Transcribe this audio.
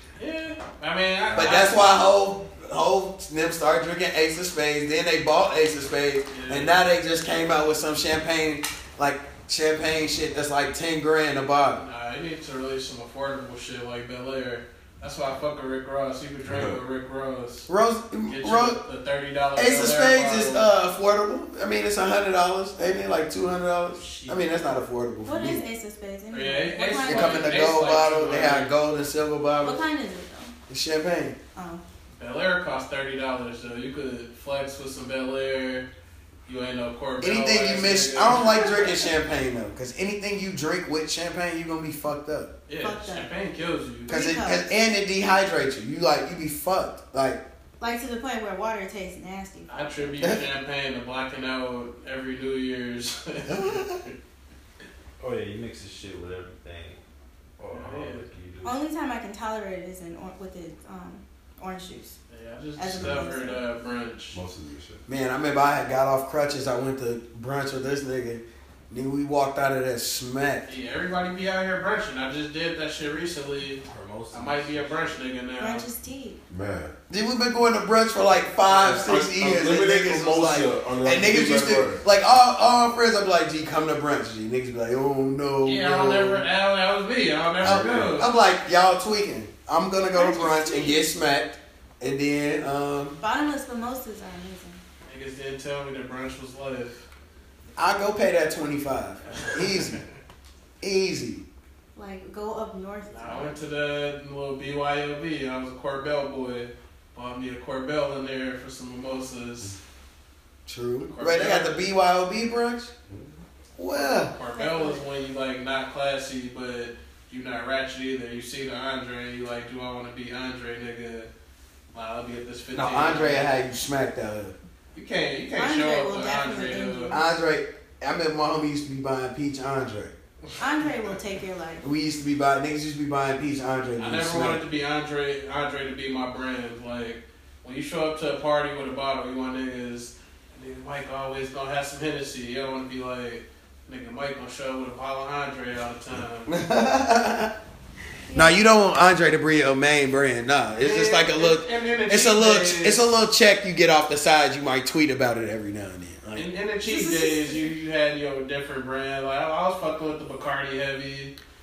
Yeah, I mean, I, But I- that's why whole whole them started drinking Ace of Spades. Then they bought Ace of Spades, and now they just came out with some champagne, like champagne shit that's like ten grand a bottle. Nah, you need to release some affordable shit like Bel Air. That's why I fuck with Rick Ross. You can drink with Rick Ross. Rose, Get you Rose the thirty dollar. Ace of Spades is uh, affordable. I mean, it's hundred dollars. They mean like two hundred dollars. I mean, that's not affordable. For What is me. Ace of Spades? Yeah, anyway? Ace What of They kind come in Spades. the is it? gold like bottle. They got 200. gold and silver What bottle. kind is it though? It's champagne. Oh. uh, Bel Air costs thirty dollars though. You could flex with some Bel Air. You ain't no Corbell. Anything ass you miss, nigga. I don't like drinking champagne though, because anything you drink with champagne, you gonna be fucked up. Yeah, Fuck that. champagne kills you. Cause it, Because- cause and it dehydrates you. You like you be fucked. Like Like to the point where water tastes nasty. I attribute champagne to blacking out every New Year's. Oh yeah, you mix this shit with everything. Oh, Yeah. how liquor you do. Only time I can tolerate it is in or- with the um, orange juice. Yeah, I just As a discovered producer. uh, brunch. Most of this shit. man, I remember I had got off crutches. I went to brunch with this nigga. Then we walked out of that smack. Yeah, everybody be out here brunching. I just did that shit recently. Hermosa. I might be a brunch nigga now. Orange is tea. Man. Then we've been going to brunch for like five, six years. And Unlimited niggas was mimosa like, on the- and niggas used to like all all my friends. I'm like, G, come to brunch. G, niggas be like, oh no. Yeah, no. I'll never. I'll, that was me. I'll never go. I'm like, y'all tweaking. I'm gonna go to brunch and get smacked, and then um, Bottomless mimosas are amazing. Niggas didn't tell me that brunch was live. I go pay that twenty five. Easy, easy. Like go up north. I went to the little BYOB. I was a Corbell boy. Bought me a Corbell in there for some mimosas. True. Right? They got the BYOB brunch. Well, Corbell is when you like not classy, but you not ratchet either. You see the Andre, and you like, do I want to be Andre, nigga? Wow, let me get this fifteen. no, Andre had you smacked out of. You can't. You can't Andre show will up with definitely Andre. do though. that. Andre, I mean, my homie used to be buying peach Andre. Andre will take your life. We used to be buying niggas used to be buying peach Andre. and I get never smacked. wanted to be Andre. Andre to be my brand. Like when you show up to a party with a bottle, you want niggas. Nigga Mike always gonna have some Hennessy. You don't want to be like nigga Mike gonna show up with a bottle of Andre all the time. No, you don't want Andre to be your main brand. No, it's just like a little. And- and the It's a cheat little. days- It's a little check you get off the side. You might tweet about it every now and then. Like, In, in the cheap days, you, you had your different brand. Like I, I was fucking with the Bacardi heavy.